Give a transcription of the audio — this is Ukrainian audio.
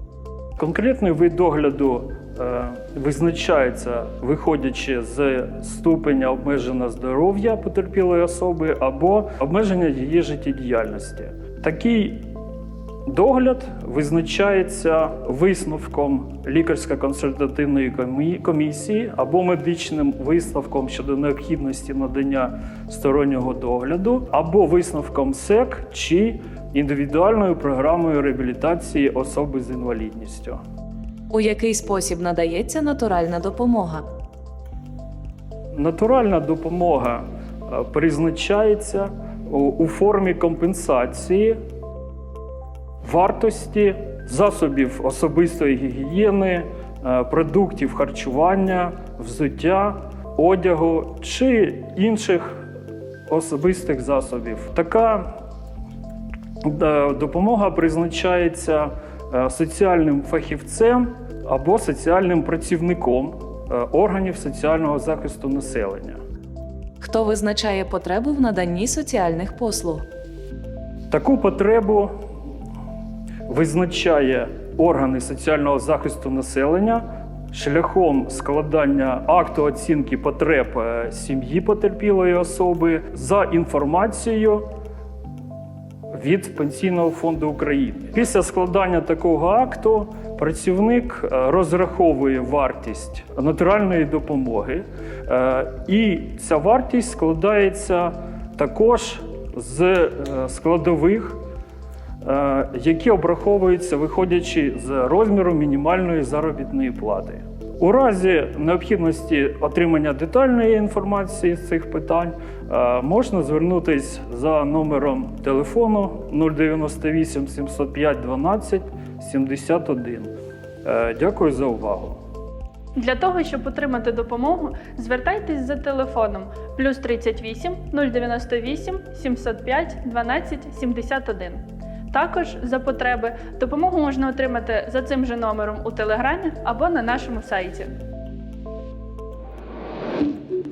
Конкретний вид догляду е, визначається, виходячи з ступеня обмеження здоров'я потерпілої особи або обмеження її життєдіяльності. Такий догляд визначається висновком лікарсько-консультативної комісії або медичним висновком щодо необхідності надання стороннього догляду, або висновком СЕК чи індивідуальною програмою реабілітації особи з інвалідністю. У який спосіб надається натуральна допомога? Натуральна допомога е, призначається у- у формі компенсації вартості засобів особистої гігієни, е, продуктів харчування, взуття, одягу чи інших особистих засобів. Така е, допомога призначається е, соціальним фахівцем або соціальним працівником органів соціального захисту населення. Хто визначає потребу в наданні соціальних послуг? Таку потребу визначає органи соціального захисту населення шляхом складання акту оцінки потреб е, сім'ї потерпілої особи за інформацією від Пенсійного фонду України. Після складання такого акту працівник е, розраховує вартість натуральної допомоги, е, і ця вартість складається також з складових, які обраховуються виходячи з розміру мінімальної заробітної плати. У разі необхідності отримання детальної інформації з цих питань е, можна звернутися за номером телефону 098 705 12 71. Е, Дякую за увагу. Для того, щоб отримати допомогу, звертайтесь за телефоном плюс 38 098 705 12 71. Також за потреби допомогу можна отримати за цим же номером у телеграмі або на нашому сайті.